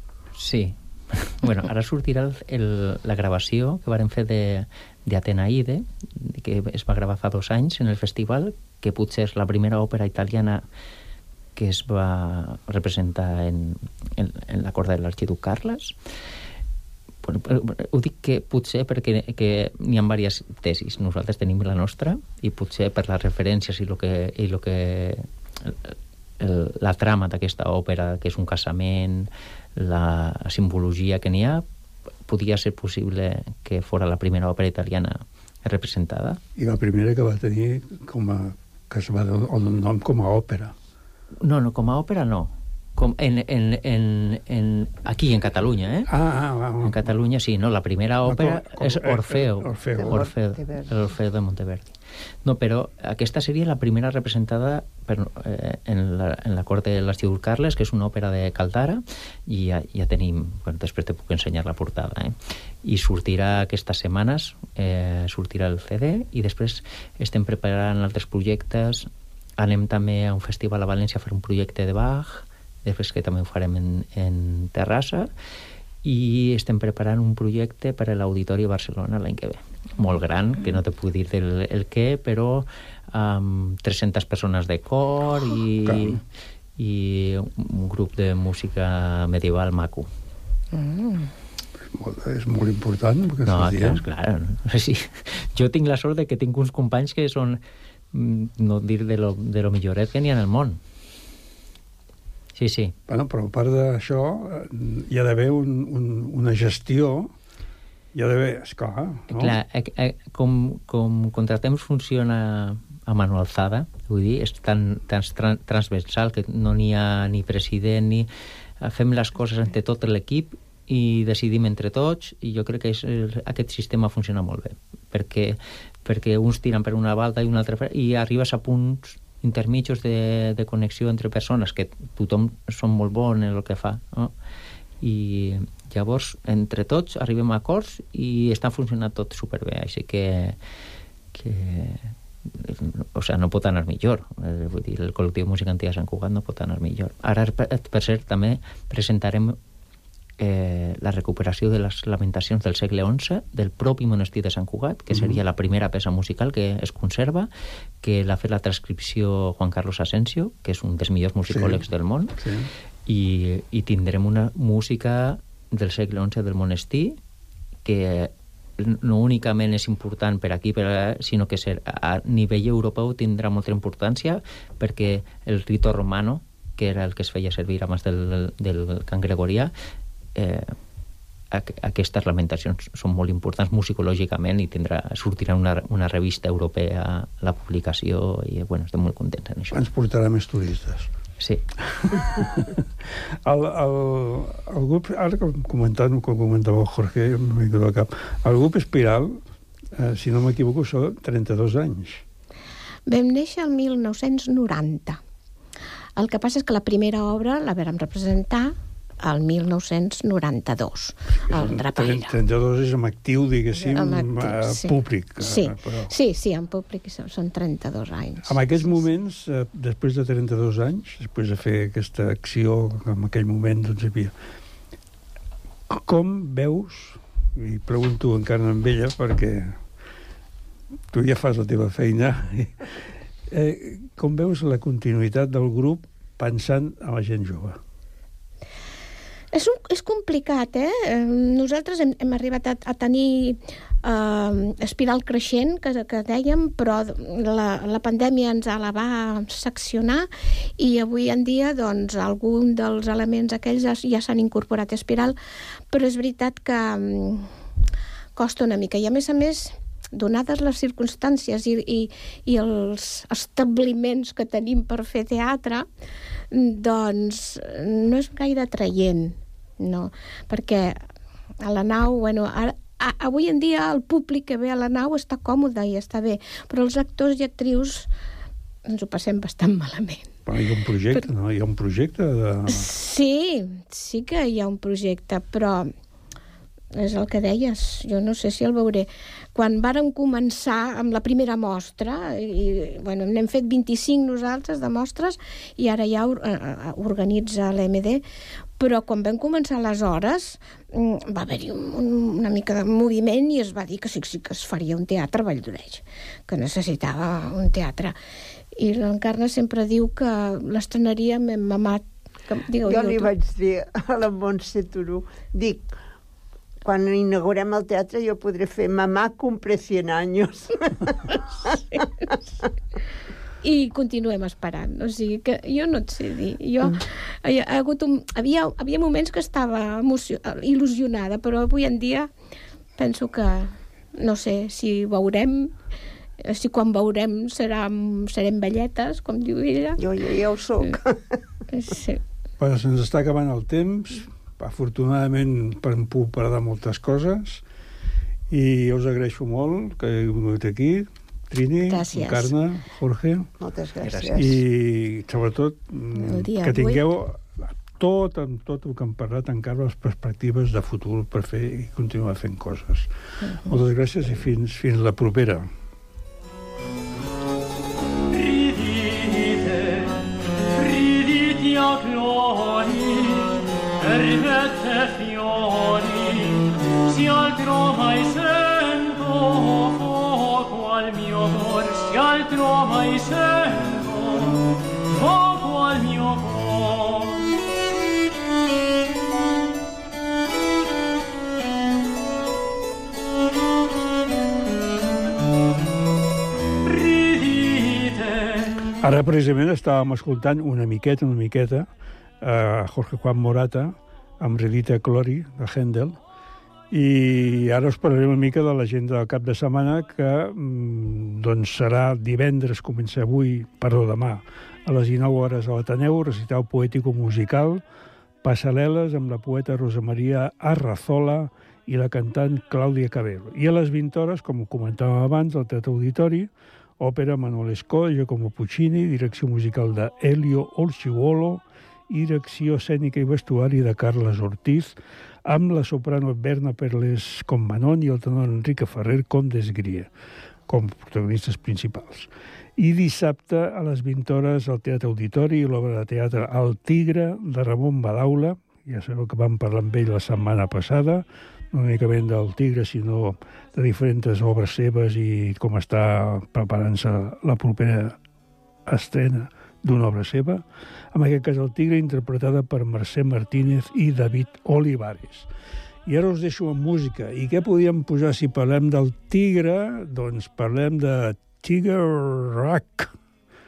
Sí. bueno, ara sortirà el, el, la gravació que varen fer de, de Atenaide, que es va gravar fa dos anys en el festival, que potser és la primera òpera italiana que es va representar en, en, en la corda de l'arxiduc Carles. Bueno, però- però ho dic que potser perquè que n'hi ha diverses tesis. Nosaltres tenim la nostra i potser per les referències i el que, i lo que el, el, la trama d'aquesta òpera, que és un casament, la simbologia que n'hi ha, podia ser possible que fora la primera òpera italiana representada. I la primera que va tenir com a, que es va donar el nom com a òpera. No, no, com a òpera no. Com en, en, en, en, aquí, en Catalunya, eh? Ah, ah, ah. En Catalunya, sí, no? La primera òpera com- és eh, Orfeo. Orfeo. Orfeo, l'Orfeo de Monteverdi. No, però aquesta seria la primera representada per, eh, en, la, en la cort de l'Arxiduc Carles, que és una òpera de Caldara, i ja, ja tenim... Bueno, després te puc ensenyar la portada, eh? I sortirà aquestes setmanes, eh, sortirà el CD, i després estem preparant altres projectes. Anem també a un festival a València a fer un projecte de Bach, després que també ho farem en, en Terrassa, i estem preparant un projecte per a l'Auditori Barcelona l'any que ve. Molt gran, que no te puc dir el, el què, però amb 300 persones de cor i, Caram. i un grup de música medieval maco. Mm. Molt, és molt important. el que No, estàs dient. clar, clar. no? Sí. Jo tinc la sort de que tinc uns companys que són mm, no dir de lo, de lo milloret que n'hi ha en el món. Sí, sí. Bueno, però a part d'això, eh, hi ha d'haver un, un, una gestió, hi ha d'haver, esclar, no? Clar, eh, eh, com, com Contratemps funciona a mano alzada, vull dir, és tan, tan tran- transversal que no n'hi ha ni president ni... Fem les coses entre tot l'equip i decidim entre tots i jo crec que és, aquest sistema funciona molt bé perquè, perquè uns tiren per una balda i un altre per... i arribes a punts intermitjos de, de connexió entre persones que tothom són molt bon en el que fa no? i llavors entre tots arribem a acords i està funcionant tot superbé així que, que o sea, no pot anar millor eh, vull dir, el col·lectiu Música Antiga Sant Cugat no pot anar millor ara per cert també presentarem eh, la recuperació de les lamentacions del segle XI del propi monestir de Sant Cugat, que seria la primera peça musical que es conserva, que l'ha fet la transcripció Juan Carlos Asensio, que és un dels millors musicòlegs Sí. del món, Sí. i, i tindrem una música del segle XI del monestir que no únicament és important per aquí, per sinó que ser, a nivell europeu tindrà molta importància perquè el rito romano, que era el que es feia servir abans del, del cant gregorià, eh, aqu aquestes lamentacions són molt importants musicològicament i tindrà, sortirà una, una revista europea la publicació i bueno, estem molt contents en això. Ens portarà més turistes. Sí. El, el, el grup, ara com comentant, com comentava el Jorge, m'he vingut al cap, el grup Espiral, eh, si no m'equivoco, són 32 anys. Vam néixer el 1990. El que passa és que la primera obra la vam representar el 1992, el Drapera. 32 és amb actiu, diguéssim, Amb actiu, eh, sí. públic. eh, Sí, Però... sí, sí, en públic són- són 32 anys. En aquests moments, eh, després de 32 anys, després de fer aquesta acció en aquell moment doncs, hi havia, com veus, i pregunto encara amb ella perquè tu ja fas la teva feina, eh, com veus la continuïtat del grup pensant en la gent jove? És, un, és complicat, eh? Nosaltres hem, hem arribat a, a tenir eh, espiral creixent, que, que dèiem, però la, la pandèmia ens la va seccionar i avui en dia doncs, algun dels elements aquells ja, ja s'han incorporat a espiral, però és veritat que mm, costa una mica. I a més a més, donades les circumstàncies i, i, i els establiments que tenim per fer teatre, doncs no és gaire atraient, no? Perquè a la nau, bueno, ara, a, avui en dia el públic que ve a la nau està còmode i està bé, però els actors i actrius ens ho passem bastant malament. Però hi ha un projecte, no? Hi ha un projecte de... Sí, sí que hi ha un projecte, però és el que deies, jo no sé si el veuré. Quan vàrem començar amb la primera mostra, i, bueno, n'hem fet 25 nosaltres de mostres, i ara ja or, eh, organitza l'MD, però quan vam començar les hores mm, va haver-hi un, un, una mica de moviment i es va dir que sí, sí que es faria un teatre a Valldoreix, que necessitava un teatre. I l'Encarna sempre diu que l'estrenaríem en Mamat. Que, digueu, jo li tu. vaig dir a la Montse Turú, dic, quan inaugurem el teatre jo podré fer Mamà cumple 100 anys. i continuem esperant. O sigui que jo no et sé dir. Jo, hi ha, ha hagut un, havia, havia moments que estava emocio, il·lusionada, però avui en dia penso que no sé si veurem si quan veurem serà, serem velletes, com diu ella. Jo ja, ja ho soc. Sí. Bueno, se'ns està acabant el temps. Afortunadament per em puc parar de moltes coses i us agraeixo molt que heu vingut aquí, Trini, Gràcies. Encarna, Jorge. Moltes gràcies. I sobretot mm, que tingueu tot, amb tot el que hem parlat encara les perspectives de futur per fer i continuar fent coses. Moltes gràcies i fins, fins la propera. Ridite, riditi a cloni, rivette fiori, si altro mai sento fuoco al mio cor, si altro mai sento fuoco al mio cor. Ridite, Ara, precisament, estàvem escoltant una miqueta, una miqueta, a Jorge Juan Morata, amb Redita Clori, de Händel, i ara us parlaré una mica de l'agenda del cap de setmana, que mm, doncs serà divendres, comença avui, perdó, demà, a les 19 hores a l'Ateneu, recital poètico-musical, passarel·les amb la poeta Rosa Maria Arrazola i la cantant Clàudia Cabello. I a les 20 hores, com comentàvem abans, al Teatre Auditori, òpera Manuel Escola, Giacomo Puccini, direcció musical de Elio Olciuolo, i direcció escènica i vestuari de Carles Ortiz, amb la soprano Berna Perles com Manon i el tenor Enrique Ferrer com Desgria, com protagonistes principals. I dissabte a les 20 hores al Teatre Auditori l'obra de teatre El Tigre de Ramon Badaula, ja sabeu que vam parlar amb ell la setmana passada, no únicament del Tigre, sinó de diferents obres seves i com està preparant-se la propera estrena d'una obra seva, en aquest cas el Tigre, interpretada per Mercè Martínez i David Olivares. I ara us deixo amb música. I què podíem posar si parlem del Tigre? Doncs parlem de Tiger Rock.